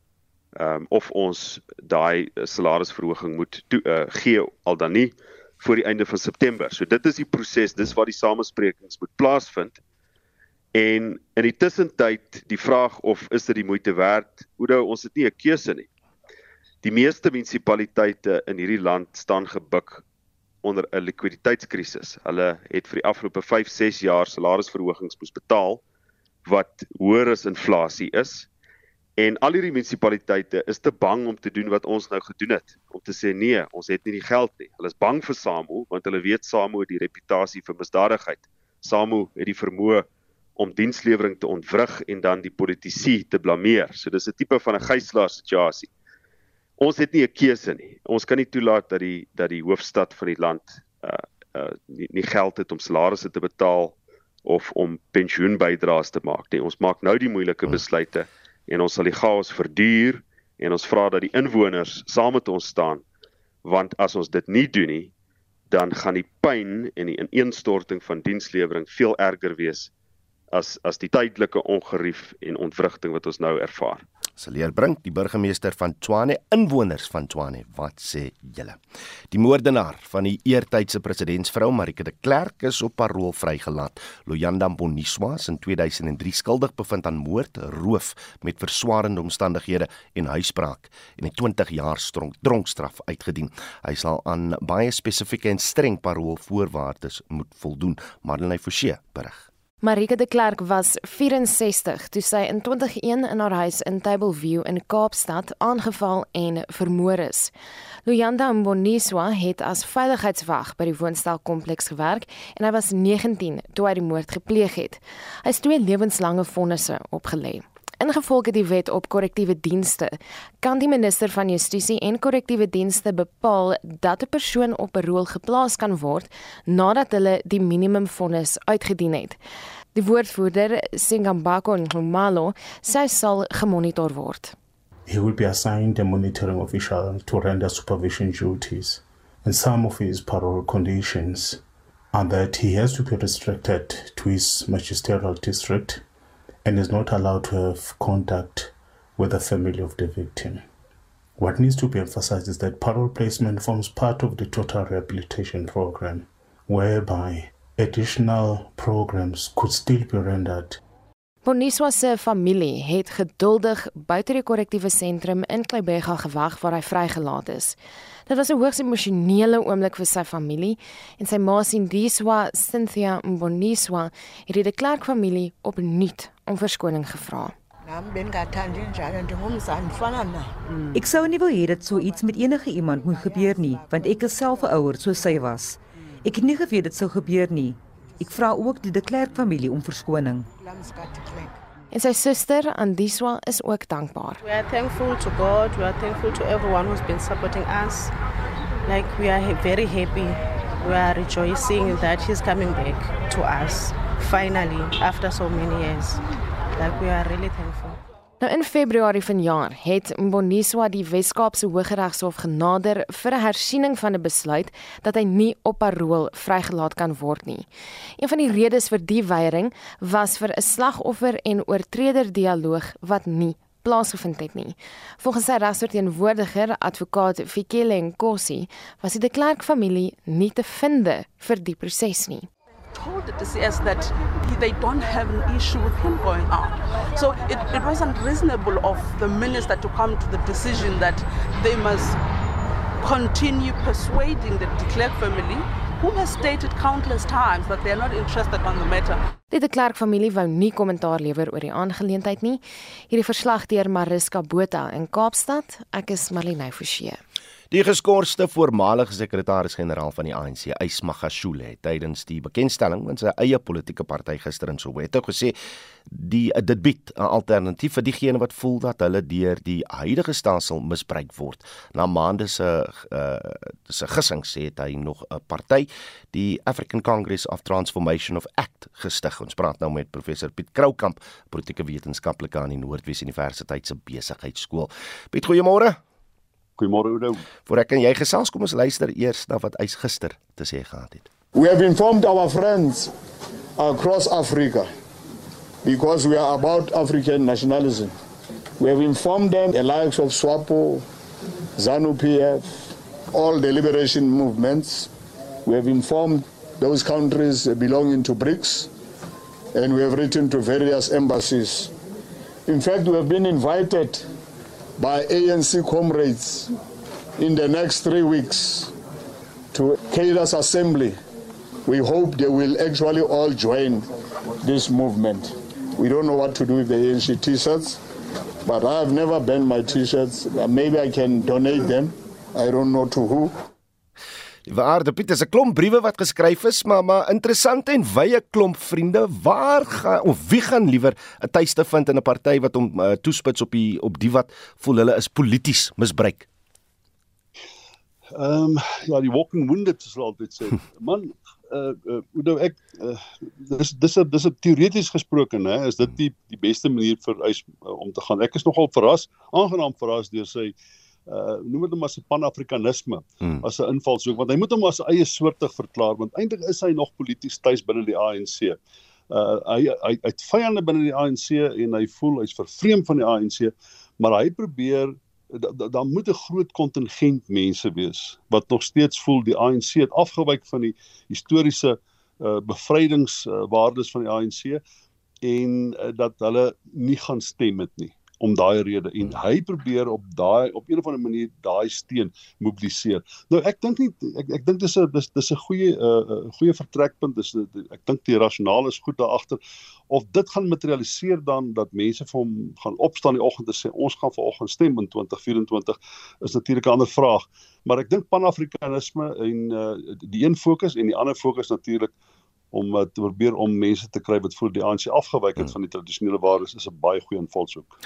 ehm um, of ons daai salarisverhoging moet toe, uh, gee al dan nie voor die einde van September. So dit is die proses, dis waar die samesprekings moet plaasvind. En in die tussentyd die vraag of is dit die moeite werd? Oudo, ons het nie 'n keuse nie. Die meeste munisipaliteite in hierdie land staan gebuk onder 'n likwiditeitskrisis. Hulle het vir die afgelope 5-6 jaar salarisverhogings moes betaal wat hoër as inflasie is. En al hierdie munisipaliteite is te bang om te doen wat ons nou gedoen het, om te sê nee, ons het nie die geld nie. Hulle is bang vir SAMU want hulle weet SAMU het die reputasie vir misdadigheid. SAMU het die vermoë om dienslewering te ontwrig en dan die politici te blameer. So dis 'n tipe van 'n gijslaer situasie ons het nie 'n keuse nie. Ons kan nie toelaat dat die dat die hoofstad van die land uh uh nie, nie geld het om salarisse te betaal of om pensioenbydraes te maak nie. Ons maak nou die moeilike hmm. besluite en ons sal die chaos verduur en ons vra dat die inwoners saam met ons staan want as ons dit nie doen nie dan gaan die pyn en die ineenstorting van dienslewering veel erger wees as as die tydelike ongerief en ontwrigting wat ons nou ervaar. Saleer Brink, die burgemeester van Tshwane, inwoners van Tshwane, wat sê julle? Die moordenaar van die eertydse presidentsvrou Marike de Klerk is op parol vrygelaat. Loyanda Boniswa is in 2003 skuldig bevind aan moord, roof met verswaarende omstandighede en huisbraak en 'n 20 jaar tronkstraf uitgedien. Hy sal aan baie spesifieke en streng parolvoorwaardes moet voldoen, Marlene Forsie berig. Marika de Klerk was 64 toe sy in 2001 in haar huis in Tableview in Kaapstad aangeval en vermoor is. Luyanda Mboniswa het as veiligheidswag by die woonstelkompleks gewerk en hy was 19 toe hy die moord gepleeg het. Hy het twee lewenslange vonnisse opgelê. Ingevolge die wet op korrektiewe dienste, kan die minister van Justisie en korrektiewe dienste bepaal dat 'n persoon op 'n rol geplaas kan word nadat hulle die minimumvonnis uitgedien het. Die woordvoerder, Singambako Nxumalo, sê sal gemonitor word. He will be assigned a monitoring official to render supervision duties. And some of his parole conditions are that he has to be restricted to his magisterial district and is not allowed to have contact with the family of the victim. What needs to be emphasized is that parole placement forms part of the total rehabilitation program, whereby additional programs could still be rendered. Boniswa se familie het geduldig buite die korrektiewe sentrum in Kleibega gewag waar hy vrygelaat is. Dit was 'n hoogs emosionele oomblik vir sy familie en sy ma Sindiswa Cynthia Boniswa het die Klerk familie opnuut om verskoning gevra. Ek sou nie wil hê dit sou iets met enige iemand moet gebeur nie, want ek is self 'n ouer soos sy was. Ek het nie geweet dit sou gebeur nie. Ek vra ook die de Klerk familie om verskoning. En sy suster Andiswa is ook dankbaar. We are thankful to God. We are thankful to everyone who's been supporting us. Like we are very happy. We are rejoicing that he's coming back to us finally after so many years. Like we are really thankful. Nou in Februarie vanjaar het Mboniswa die Wes-Kaapse Hooggeregshof genader vir 'n hersiening van 'n besluit dat hy nie op parol vrygelaat kan word nie. Een van die redes vir die weiering was vir 'n slagoffer en oortreder dialoog wat nie plaasgevind het nie. Volgens sy regsverteenwoordiger, advokaat Fikile Nkosi, was die de Klerk familie nie te finde vir die proses nie told the DCS that they don't have an issue with him going out. So it, it was unreasonable of the minister to come to the decision that they must continue persuading the de Klerk family who has stated countless times that they are not interested on the matter. Die de Klerk familie wou nie kommentaar lewer oor die aangeleentheid nie. Hierdie verslag deur Mariska Botha in Kaapstad. Ek is Marlene Forsie. Die geskorste voormalige sekretaris-generaal van die ANC, Ysmagashule, het tydens die bekendstelling van sy eie politieke party gister in Soweto gesê die dit bied 'n alternatief vir diegene wat voel dat hulle deur die huidige stelsel misbruik word. Na maande se uh se gissing sê het hy nog 'n party, die African Congress of Transformation of Act gestig. Ons praat nou met professor Piet Kroukamp, politieke wetenskaplike aan die Noordwes Universiteit se besigheidskool. Piet, goeiemôre. Goeiemôre Oudo. Voor ek en jy gesels, kom ons luister eers na wat hy gister te sê gehad het. We have informed our friends across Africa because we are about African nationalism. We have informed them the likes of SWAPO, ZANU-PF, all the liberation movements. We have informed those countries belonging to BRICS and we have written to various embassies. In fact, we have been invited by ANC comrades in the next three weeks to Kaidas Assembly. We hope they will actually all join this movement. We don't know what to do with the ANC t-shirts, but I have never banned my t-shirts. Maybe I can donate them. I don't know to who. Waar die Piet is 'n klomp briewe wat geskryf is, maar maar interessant en wye klomp vriende. Waar gaan of wie gaan liewer 'n tuiste vind in 'n party wat hom uh, toespits op die op die wat voel hulle is polities misbruik? Ehm um, ja, die walking wounded sal altyd sê. Man, uh uh nou ek uh, dis dis is dis 'n teoreties gesproke, hè, is dit die die beste manier vir eis uh, om te gaan. Ek is nogal verras, aangenaam verras deur sy uh noem dit hom as 'n panafrikanisme hmm. as 'n invalshoek want hy moet hom as eie soortig verklaar want eintlik is hy nog polities tuis binne die ANC. Uh hy hy hy't vyande binne die ANC en hy voel hy's vervreem van die ANC, maar hy probeer dan da, da moet 'n groot kontingent mense wees wat nog steeds voel die ANC het afgewyk van die historiese uh bevrydingswaardes uh, van die ANC en uh, dat hulle nie gaan stem het nie om daai rede en hy probeer op daai op een of ander manier daai steen mobiliseer. Nou ek dink nie ek ek dink dis 'n dis dis 'n goeie 'n uh, uh, goeie vertrekpunt. Dis ek dink die rasionaal is goed daar agter of dit gaan materialiseer dan dat mense vir hom gaan opstaan die oggend en sê ons gaan vanoggend stem in 2024 is natuurlik 'n ander vraag. Maar ek dink panafrikanisme en uh, die een fokus en die ander fokus natuurlik om uh, te probeer om mense te kry wat voor die ANC afgewyk het hmm. van die tradisionele waardes is 'n baie goeie invalshoek.